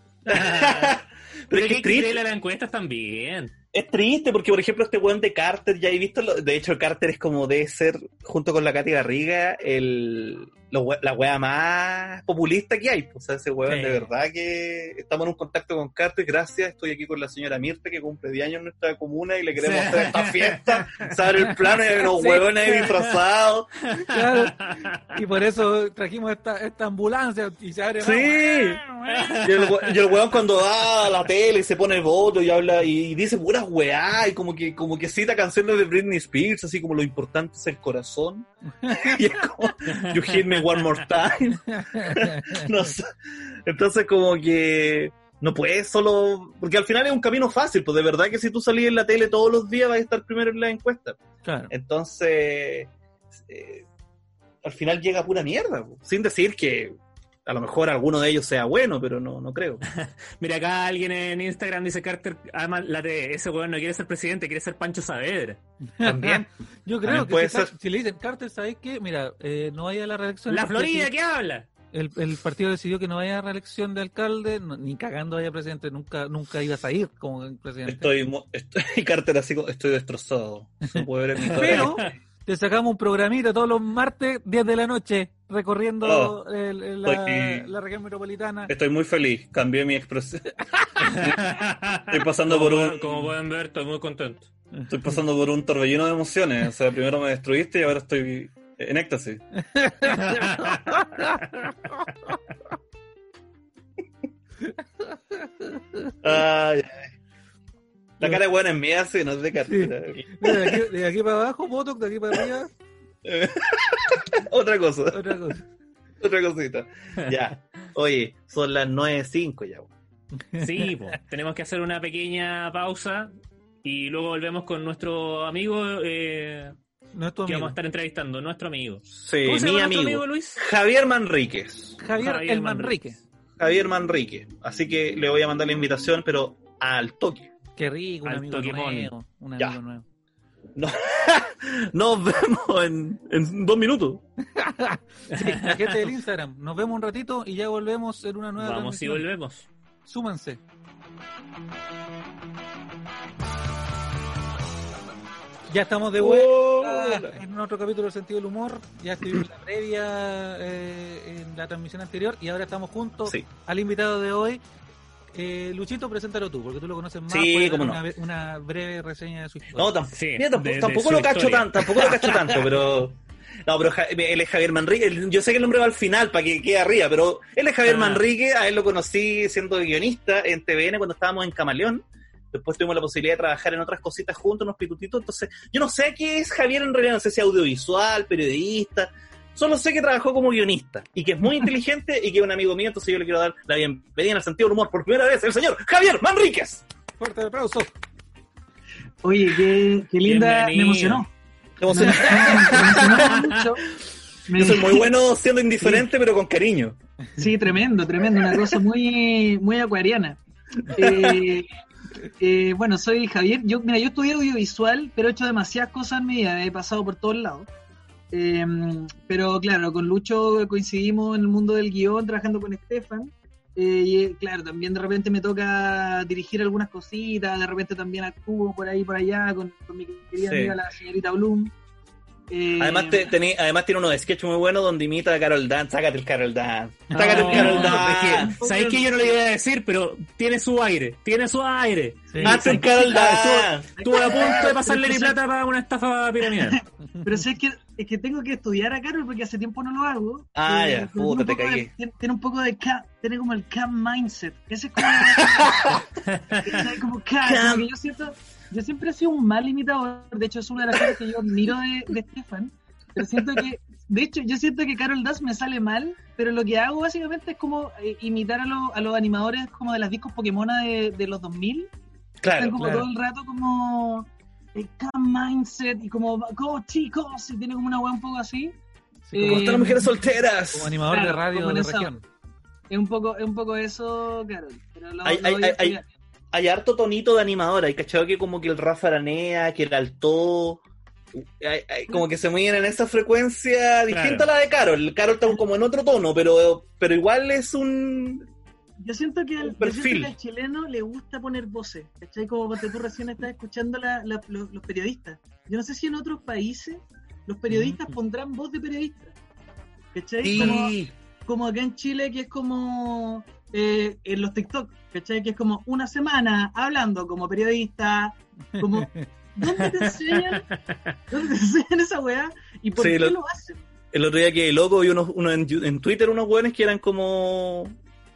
pero es que las encuestas también. Es triste porque, por ejemplo, este weón de Carter, ya he visto, lo- de hecho, Carter es como de ser, junto con la Katy Garriga, el, lo la wea más populista que hay. pues, O sea, ese weón Sí. de verdad que estamos en un contacto con Carter. Gracias, estoy aquí con la señora Mirta, que cumple 10 años en nuestra comuna y le queremos Sí. hacer esta fiesta. Se abre el plano y hay unos Sí. huevones disfrazados. Claro. Y por eso trajimos esta, esta ambulancia y se abre. Sí. Y el, y el weón cuando va a la tele se pone voto y habla y dice puras weá y como que, como que cita canciones de Britney Spears, así como lo importante es el corazón. Y es como, you hit me one more time. No sé. Entonces como que no puedes solo. Porque al final es un camino fácil, pues de verdad que si tú salís en la tele todos los días vas a estar primero en la encuesta. Claro. Entonces, eh, al final llega pura mierda, po. sin decir que a lo mejor alguno de ellos sea bueno, pero no, no creo. Mira, acá alguien en Instagram dice Carter ama la de ese weón no quiere ser presidente, quiere ser Pancho Saavedra. También. Yo También creo que puede si, Car- ser. si le dicen Carter, ¿sabes qué? Mira, eh, no vaya a la reelección. La Florida, ¿qué habla? El, el partido decidió que no vaya a reelección de alcalde, no- ni cagando vaya presidente, nunca nunca ibas a ir como presidente. Estoy, mo- estoy Carter así, como- estoy destrozado. No puedo ver en mi cara. Pero te sacamos un programita todos los martes, 10 de la noche, recorriendo Oh, el- el- la, estoy- la región metropolitana. Estoy muy feliz, cambié mi expresión. Estoy pasando por un, Como pueden ver, estoy muy contento. estoy pasando por un torbellino de emociones. O sea, primero me destruiste y ahora estoy en éxtasis. Ay, ay. La cara de buena es mía, sí, no es de Carter. Mira, de, aquí, de aquí para abajo, Botox, de aquí para arriba, Otra cosa, otra cosa. otra cosita. Ya. Oye, son las 9.05 ya. weón. Sí, po. tenemos que hacer una pequeña pausa y luego volvemos con nuestro amigo eh, que amigo. vamos a estar entrevistando, nuestro amigo. Sí, ¿Cómo se mi llama nuestro amigo. amigo Luis? Javier Manríquez. Javier, Javier El Manrique. Manrique. Javier Manrique. Así que le voy a mandar la invitación, pero al toque. Qué rico, un Al amigo Pokémon. nuevo. Un Ya. amigo nuevo. No- Nos vemos en, en dos minutos. Sí, la gente del Instagram. Nos vemos un ratito y ya volvemos en una nueva Vamos y volvemos. Súmanse. Ya estamos de vuelta Hola. en otro capítulo del sentido del humor. Ya estuvimos en la previa eh, en la transmisión anterior y ahora estamos juntos Sí. al invitado de hoy. Eh, Luchito, preséntalo tú, porque tú lo conoces más. Sí, cómo no. una, una breve reseña de su historia. No, tam- Sí, mira, tampoco, de- de tampoco lo cacho historia. tanto, tampoco lo cacho tanto, pero. No, pero Ja- él es Javier Manrique. Yo sé que el nombre va al final para que quede arriba, pero él es Javier Ah. Manrique. A él lo conocí siendo guionista en TVN cuando estábamos en Camaleón. Después tuvimos la posibilidad de trabajar en otras cositas juntos, unos pitutitos. Entonces, yo no sé qué es Javier en realidad, no sé si es audiovisual, periodista. Solo sé que trabajó como guionista y que es muy inteligente y que es un amigo mío. Entonces, yo le quiero dar la bienvenida en el sentido del humor por primera vez, el señor Javier Manríquez. Fuerte aplauso. Oye, qué, qué linda, Bienvenido. me emocionó. Te emocionó. Me emocionó mucho. Me- Yo soy muy bueno siendo indiferente, pero con cariño. Sí, tremendo, tremendo, una cosa muy, muy acuariana. Eh, eh, bueno, soy Javier. Yo, mira, yo estudié audiovisual, pero he hecho demasiadas cosas en mi vida, he pasado por todos lados. Eh, pero claro, con Lucho coincidimos en el mundo del guion, trabajando con Estefan. Eh, y eh, claro, también de repente me toca dirigir algunas cositas, de repente también actúo por ahí por allá con, con mi querida Sí. amiga la señorita Bloom. Eh, Además, te- tení- además tiene unos sketches muy buenos donde imita a Carol Dance. Sácate el Carol Dance. Sácate No, el Carol es Dance. que, ¿Sabéis que yo no le iba a decir? Pero tiene su aire, tiene su aire. Sí. Hazte el Carol Dance. Estuve a punto de pasarle ni plata para una estafa piramidal. Pero si es que, es que tengo que estudiar a Carol porque hace tiempo no lo hago. Ah, Eh, ya, pero puta, tiene un te poco de- cagué. tiene, tiene un poco de K, tiene como el K mindset. Ese es como. es como K, yo siento. Yo siempre he sido un mal imitador. De hecho, es una de las cosas que yo admiro de, de Stefan. Pero siento que. De hecho, yo siento que Carol Dance me sale mal, pero lo que hago básicamente es como eh, imitar a, los- a los animadores como de las discos Pokémon de, de los 2000. Están Claro. como claro. todo el rato como el calm mindset y como, como chicos, y tiene como una weá un poco así. Sí, Eh, ¿Cómo están las mujeres como solteras? animador de radio como de esa- región. Es un poco, es un poco eso, claro. Pero lo, Hay- lo hay- hay-. Hay harto tonito de animador. Hay cachado que como que el Rafa Aranea, que el Alto. hay- hay- como que se mueven en esa frecuencia distinta Claro. a la de Carol. Carol está como en otro tono, pero, pero igual es un. Yo siento que al, un yo perfil. siento que al chileno le gusta poner voces. ¿Cachai? Como cuando tú recién estás escuchando la- la- los, los periodistas. Yo no sé si en otros países los periodistas pondrán voz de periodista. ¿Cachai? Como, Sí. como acá en Chile, que es como eh, en los TikTok, ¿cachai? Que es como una semana hablando como periodista, como... ¿Dónde te enseñan? ¿Dónde te enseñan esa weá? ¿Y por Sí, qué lo- lo, hacen? El otro día que loco vi unos, unos en, Twitter unos buenos que eran como